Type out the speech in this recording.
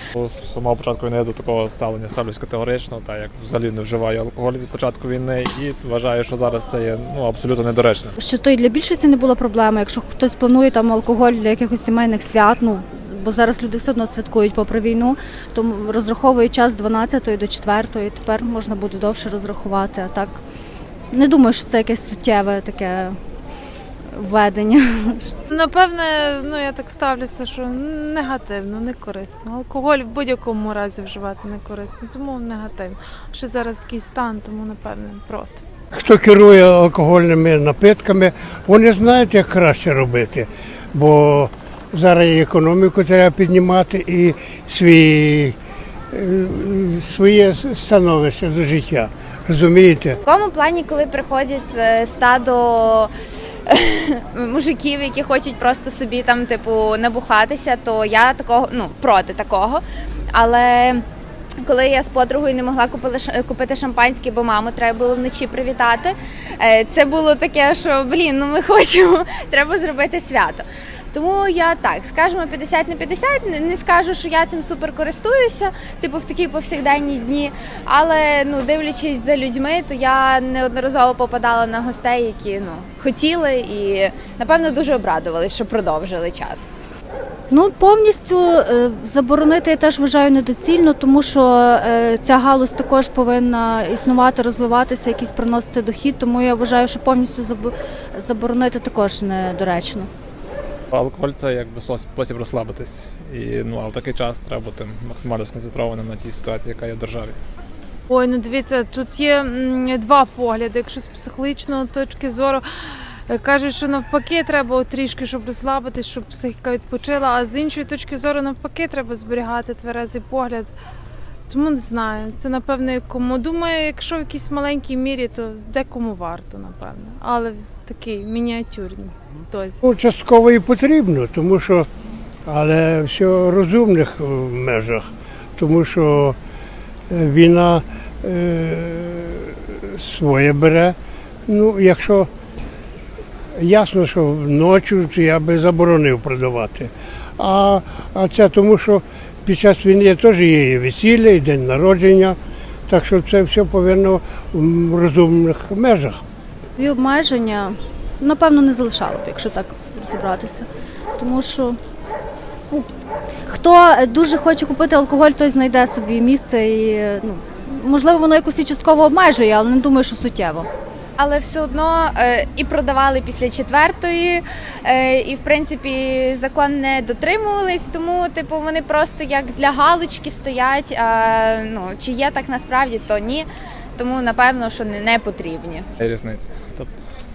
З самого початку війни до такого ставлення ставлюсь категорично, так як взагалі не вживаю алкоголь від початку війни і вважаю, що зараз це є ну абсолютно недоречно. що то і для більшості не було проблеми. Якщо хтось планує там алкоголь для якихось сімейних свят, ну бо зараз люди все одно святкують попри війну, то розраховують час з 12 до 4, тепер можна буде довше розрахувати. А так не думаю, що це якесь суттєве таке введення. Напевне, ну я так ставлюся, що негативно, не корисно. Алкоголь в будь-якому разі вживати не корисно, тому негативно. Ще зараз такий стан, тому напевне проти. Хто керує алкогольними напитками, вони знають, як краще робити. Бо зараз і економіку треба піднімати і свій, е, своє становище до життя. Розумієте? В такому плані, коли приходять е, стадо мужиків, які хочуть просто собі там, типу, набухатися, то я такого ну проти такого. Але коли я з подругою не могла купити, шампанське, бо маму треба було вночі привітати, е, це було таке, що блін, ну ми хочемо, треба зробити свято. Тому я так скажемо 50 на 50, не- скажу, що я цим супер користуюся, типу в такі повсякденні дні. Але ну дивлячись за людьми, то я неодноразово попадала на гостей, які ну хотіли і напевно дуже обрадувалися, що продовжили час. Ну повністю е, заборонити я теж вважаю недоцільно, тому що е, ця галузь також повинна існувати, розвиватися, якийсь приносити дохід. Тому я вважаю, що повністю заборонити також недоречно. Алкоголь це якби спосіб розслабитись. І ну а в такий час треба бути максимально сконцентрованим на тій ситуації, яка є в державі. Ой, ну дивіться, тут є два погляди. Якщо з психологічної точки зору е, кажуть, що навпаки треба трішки, щоб розслабитись, щоб психіка відпочила, а з іншої точки зору навпаки треба зберігати тверезий погляд. Тому не знаю, це напевно кому. Думаю, якщо в якійсь маленькій мірі, то декому варто, напевно. Але в такій мініатюрній дозі. Ну, частково і потрібно, тому що, але все в розумних межах, тому що е, війна е, своє бере. Ну, якщо ясно, що вночі то я би заборонив продавати. А, а це тому, що під час війни теж є і весілля, і день народження. Так що це все повинно в розумних межах. І обмеження напевно не залишало б, якщо так розібратися. Тому що ну, хто дуже хоче купити алкоголь, той знайде собі місце і ну, можливо воно якось і частково обмежує, але не думаю, що суттєво. Але все одно е, і продавали після четвертої, е, і в принципі закон не дотримувались, тому типу вони просто як для галочки стоять. А ну чи є так насправді, то ні. Тому напевно, що не, не потрібні. Різниця. Тобто,